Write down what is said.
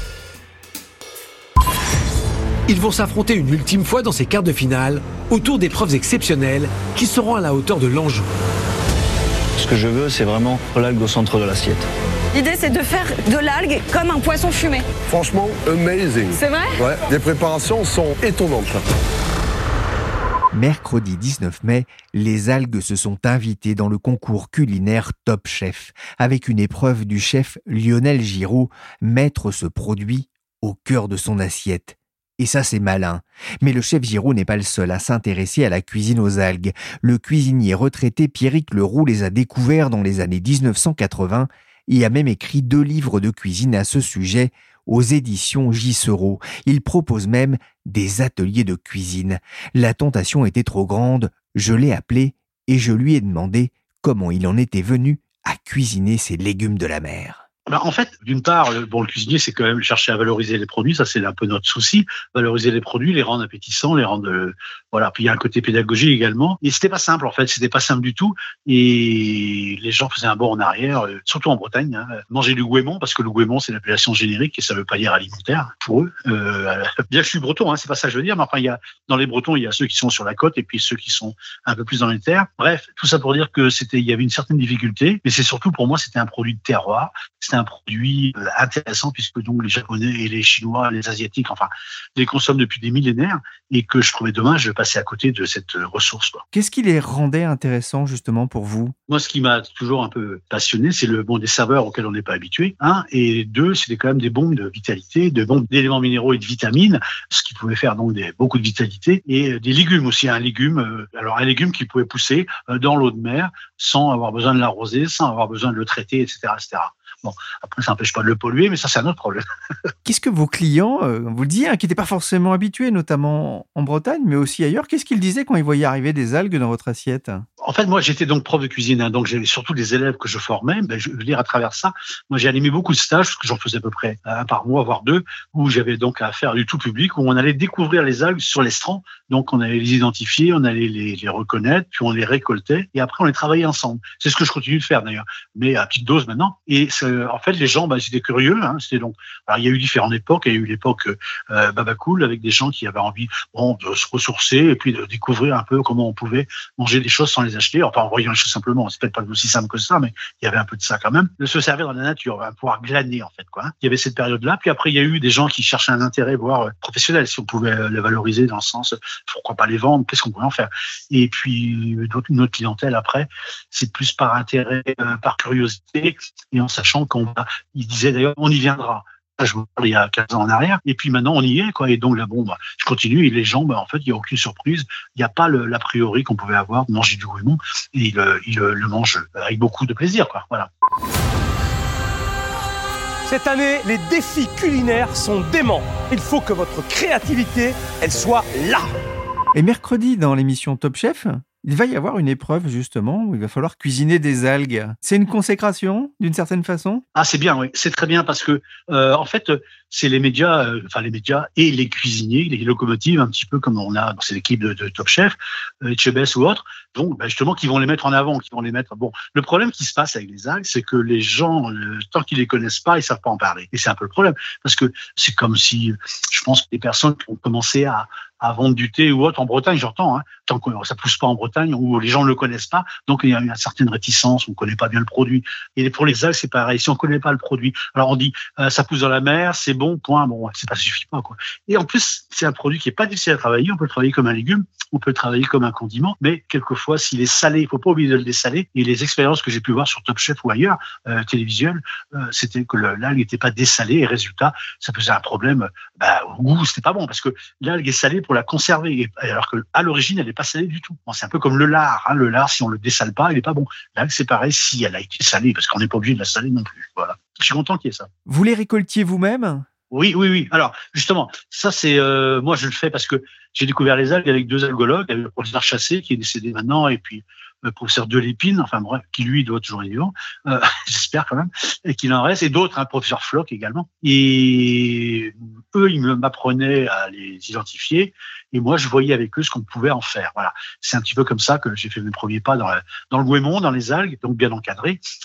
Ils vont s'affronter une ultime fois dans ces quarts de finale autour d'épreuves exceptionnelles qui seront à la hauteur de l'enjeu. Ce que je veux, c'est vraiment l'algue au centre de l'assiette. L'idée, c'est de faire de l'algue comme un poisson fumé. Franchement, amazing. C'est vrai? Ouais, les préparations sont étonnantes. Mercredi 19 mai, les algues se sont invitées dans le concours culinaire Top Chef, avec une épreuve du chef Lionel Giraud, mettre ce produit au cœur de son assiette. Et ça, c'est malin. Mais le chef Giraud n'est pas le seul à s'intéresser à la cuisine aux algues. Le cuisinier retraité Pierrick Leroux les a découverts dans les années 1980 et a même écrit deux livres de cuisine à ce sujet aux éditions Gissereau. Il propose même des ateliers de cuisine. La tentation était trop grande Je l'ai appelé et je lui ai demandé comment il en était venu à cuisiner ces légumes de la mer. Ben, en fait, d'une part, bon, le cuisinier, c'est quand même chercher à valoriser les produits. Ça, c'est un peu notre souci. Valoriser les produits, les rendre appétissants, les rendre, euh, voilà. Puis il y a un côté pédagogique également. Et c'était pas simple, en fait. C'était pas simple du tout. Et les gens faisaient un bond en arrière, euh, surtout en Bretagne. Hein. Manger du goémon, parce que le goémon, c'est l'appellation générique et ça veut pas dire alimentaire pour eux. Euh, bien, je suis breton, hein, c'est pas ça que je veux dire. Mais enfin, il y a, dans les Bretons, il y a ceux qui sont sur la côte et puis ceux qui sont un peu plus dans les terres. Bref, tout ça pour dire que c'était, il y avait une certaine difficulté. Mais c'est surtout pour moi, c'était un produit de terroir. Un produit euh, intéressant puisque donc les Japonais et les Chinois, les Asiatiques, enfin, les consomment depuis des millénaires et que je trouvais dommage de passer à côté de cette euh, ressource. Qu'est-ce qui les rendait intéressants justement pour vous? Moi, ce qui m'a toujours un peu passionné, c'est le bon des saveurs auxquelles on n'est pas habitué. Un et deux, c'était quand même des bombes de vitalité, de bombes d'éléments minéraux et de vitamines, ce qui pouvait faire donc des, beaucoup de vitalité et des légumes aussi. Un légume, alors un légume qui pouvait pousser dans l'eau de mer sans avoir besoin de l'arroser, sans avoir besoin de le traiter, etc., etc. Bon, après, ça n'empêche pas de le polluer, mais ça, c'est un autre problème. qu'est-ce que vos clients, euh, vous le dites, hein, qui n'étaient pas forcément habitués, notamment en Bretagne, mais aussi ailleurs, qu'est-ce qu'ils disaient quand ils voyaient arriver des algues dans votre assiette? En fait, moi, j'étais donc prof de cuisine, hein, donc j'avais surtout des élèves que je formais. Ben, je veux dire, à travers ça, moi, j'ai animé beaucoup de stages, parce que j'en faisais à peu près un par mois, voire deux, où j'avais donc à faire du tout public, où on allait découvrir les algues sur l'estran. Donc, on allait les identifier, on allait les, les reconnaître, puis on les récoltait, et après, on les travaillait ensemble. C'est ce que je continue de faire, d'ailleurs, mais à petite dose maintenant. Et en fait, les gens, bah, ils étaient curieux. Hein, c'était donc, alors il y a eu différentes époques. Il y a eu l'époque euh, Babacool avec des gens qui avaient envie, bon, de se ressourcer et puis de découvrir un peu comment on pouvait manger des choses sans les acheter. Enfin, en voyant les choses simplement. C'est peut-être pas aussi simple que ça, mais il y avait un peu de ça quand même. De se servir dans la nature, va pouvoir glaner en fait, quoi. Hein. Il y avait cette période-là. Puis après, il y a eu des gens qui cherchaient un intérêt, voire euh, professionnel, si on pouvait euh, les valoriser dans le sens, pourquoi pas les vendre, qu'est-ce qu'on pouvait en faire. Et puis une autre clientèle après, c'est plus par intérêt, par curiosité et en sachant qu'on va il disait d'ailleurs, on y viendra. je vous parle il y a 15 ans en arrière. Et puis maintenant, on y est, quoi. Et donc, là, bon, bah, je continue. Et les gens, bah, en fait, il n'y a aucune surprise. Il n'y a pas l'a priori qu'on pouvait avoir de manger du goémon. Et ils il, le mangent avec beaucoup de plaisir, quoi. Voilà. Cette année, les défis culinaires sont déments. Il faut que votre créativité, elle soit là. Et mercredi, dans l'émission Top Chef, il va y avoir une épreuve justement où il va falloir cuisiner des algues. C'est une consécration d'une certaine façon? Ah, c'est bien, oui, c'est très bien parce que euh, en fait, c'est les médias, euh, enfin les médias et les cuisiniers, les locomotives, un petit peu comme on a, c'est l'équipe de, de, Top Chef, euh, ou autres, donc bah, justement qui vont les mettre en avant, qui vont les mettre. Bon, le problème qui se passe avec les algues, c'est que les gens, tant qu'ils les connaissent pas, ils savent pas en parler. Et c'est un peu le problème parce que c'est comme si, je pense que les personnes qui ont commencé à, à vendre du thé ou autre en Bretagne, j'entends, hein, tant que ça pousse pas en Bretagne où les gens ne le connaissent pas, donc il y a une certaine réticence, on connaît pas bien le produit. Et pour les algues, c'est pareil, si on connaît pas le produit, alors on dit euh, ça pousse dans la mer, c'est bon, point, bon, c'est pas suffit pas quoi. Et en plus, c'est un produit qui est pas difficile à travailler, on peut le travailler comme un légume, on peut le travailler comme un condiment, mais quelquefois s'il est salé, il faut pas oublier de le dessaler. Et les expériences que j'ai pu voir sur Top Chef ou ailleurs euh, télévisuelles, euh, c'était que l'algue n'était pas dessalée et résultat, ça faisait un problème bah, au goût, c'était pas bon parce que l'algue est salée la conserver, alors que à l'origine, elle n'est pas salée du tout. c'est un peu comme le lard. Hein. Le lard, si on le dessale pas, il n'est pas bon. Là, c'est pareil si elle a été salée, parce qu'on n'est pas obligé de la saler non plus. Voilà. Je suis content qu'il y ait ça. Vous les récoltiez vous-même? Oui, oui, oui. Alors, justement, ça, c'est euh, moi, je le fais parce que j'ai découvert les algues avec deux algologues, avec le professeur Chassé, qui est décédé maintenant, et puis le professeur Delépine, enfin bref, qui lui doit toujours être vivant, euh, j'espère quand même, et qu'il en reste, et d'autres, un professeur Floch également. Et eux, ils m'apprenaient à les identifier, et moi, je voyais avec eux ce qu'on pouvait en faire. Voilà, c'est un petit peu comme ça que j'ai fait mes premiers pas dans, dans le goémon, dans les algues, donc bien encadré.